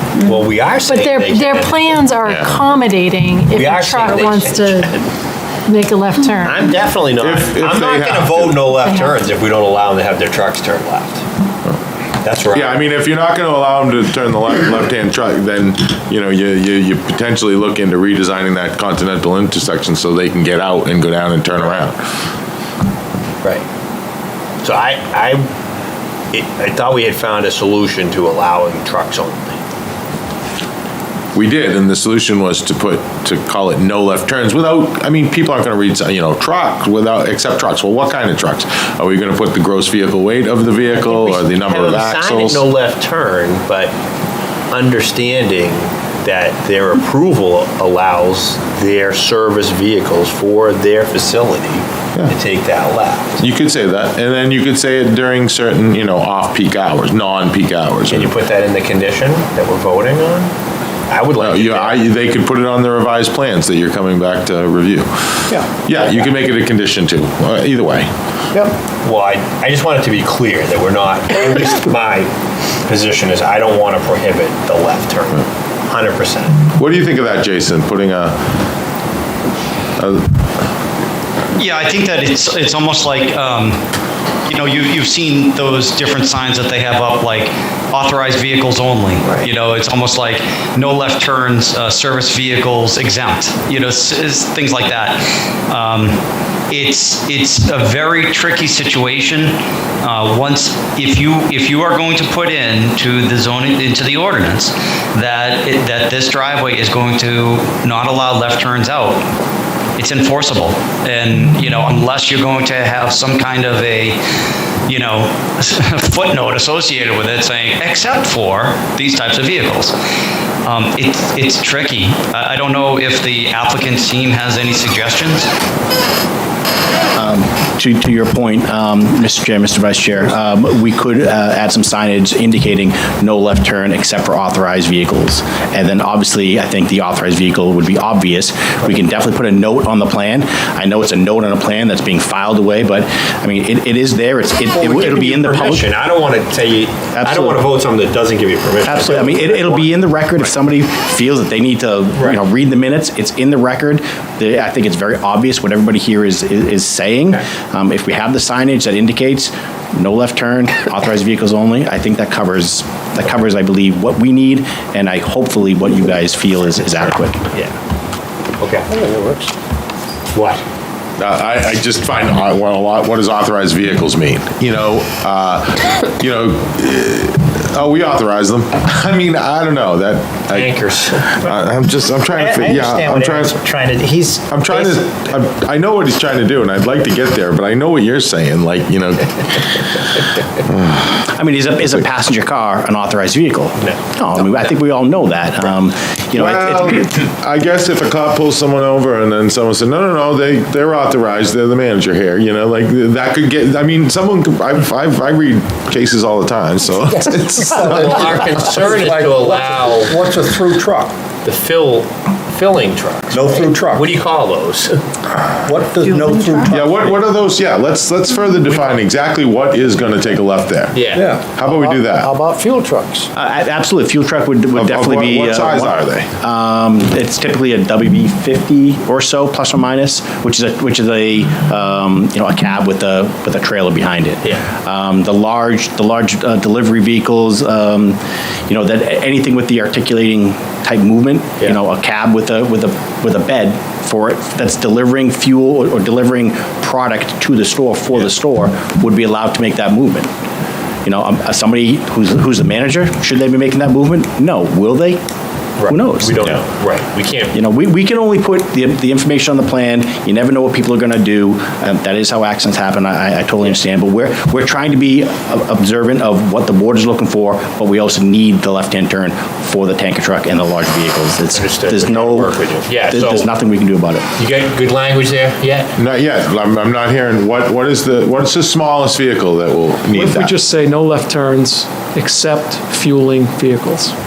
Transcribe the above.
Well, we are saying But their, they their can. plans are Yeah. accommodating if We are a saying truck they wants can. to make a left turn. I'm definitely not, If- if I'm not they gonna have vote to. no left They have turns if we don't allow them to have their trucks turn left. That's right. Yeah, I mean, if you're not gonna allow them to turn the left, left-hand truck, then, you know, you, you, you potentially look into redesigning that continental intersection so they can get out and go down and turn around. Right. So I, I, it- I thought we had found a solution to allowing trucks only. We did, and the solution was to put, to call it no left turns without, I mean, people aren't gonna read, you know, truck, without, except trucks. Well, what kind of trucks? Are we gonna put the gross vehicle weight of the vehicle or Oh, the number Have of them sign it, axles? No left turn, but understanding that their approval allows their service vehicles for their facility to Yeah. take that left. You could say that, and then you could say it during certain, you know, off-peak hours, non-peak hours. Can you put that in the condition that we're voting on? I would No, like. you, Uh, I, they could put it on the revised plans that you're coming back to review. Yeah. Yeah, you can make it a condition too, uh, either way. Well, I, I just want it to be clear that we're not, at least my position is I don't want to prohibit the left turn, 100%. What do you think of that, Jason, putting a, uh, Yeah, I think that it's, it's almost like, um, you know, you, you've seen those different signs that they have up, like authorized vehicles only. You know, it's almost like no left turns, uh, service vehicles exempt, you know, s- s- things like that. Um, It's, it's a very tricky situation. Uh, Once, if you, if you are going to put in to the zoning, into the ordinance, that, it- that this driveway is going to not allow left turns out, it's enforceable. And, you know, unless you're going to have some kind of a, you know, footnote associated with it saying, except for these types of vehicles. Um, It's, it's tricky. I I don't know if the applicant's team has any suggestions. To, to your point, um, Mr. Chair, Mr. Vice Chair, um, we could uh, add some signage indicating no left turn except for authorized vehicles. And then obviously, I think the authorized vehicle would be obvious. We can definitely put a note on the plan. I know it's a note on a plan that's being filed away, but I mean, it, it is there. It's, it- Well, we're it'll be giving in you the public. permission. I don't want to tell you, I don't want Absolutely. to vote something that doesn't give you permission. Absolutely. I mean, it, it'll be in the record if somebody feels that they need to, you know, Right. read the minutes. It's in the record. The- I think it's very obvious what everybody here is, is is saying. Um, If we have the signage that indicates no left turn, authorized vehicles only, I think that covers, that covers, I believe, what we need and I, hopefully what you guys feel is, is adequate. Yeah. Okay. It works. What? I, I just find, uh, well, a lot, what does authorized vehicles mean? You know, uh, you know, eh, oh, we authorize them. I mean, I don't know, that, I, Anchors. I- I'm just, I'm trying to, I fi- yeah, understand I'm what trying, Eric's trying to, he's. I'm trying to, I'm- I know what he's trying to do and I'd like to get there, but I know what you're saying, like, you know, I mean, is a, is a passenger car an authorized vehicle? No. I mean, I think we all know that. Um, You know, it- it- Well, I guess if a cop pulls someone over and then someone said, no, no, no, they, they're authorized, they're the manager here, you know, like, that could get, I mean, someone, could- I, I, I read cases all the time, so. it's- Well, our concern is to allow What's a through truck? the fill, filling trucks. No through truck. What do you call those? What does no through Yeah, truck? what, what are those, yeah, let's, let's further define exactly what is gonna take a left there. How about we do that? How about fuel trucks? Uh, a- Absolutely, fuel truck would Of- would of definitely what- be. What uh, size one- are they? Um, It's typically a WB50 or so, plus or minus, which is a, which is a, um, you know, a cab with a, with a trailer behind it. Yeah. Um, The large, the large uh, delivery vehicles, um, you know, that, anything with the articulating type movement, you Yeah. know, a cab with a, with a, with a bed for it, that's delivering fuel or- or delivering product to the store, for the store, would be allowed to make that movement. You know, um, uh, somebody who's, who's the manager, should they be making that movement? No. Will they? Who knows? We don't know. Right. We can't. You know, we, we can only put the, the information on the plan. You never know what people are going to do. Um, That is how accidents happen. I, I totally understand. But we're, we're trying to be ob- observant of what the board is looking for, but we also need the left-hand turn for the tanker truck and the large vehicles. It's, Understood. there's no, Work with you. Yeah, there- there's so- nothing we can do about it. You got good language there yet? Not yet, but I'm, I'm not hearing, what, what is the, what's the smallest vehicle that will need What if we that? just say no left turns except fueling vehicles,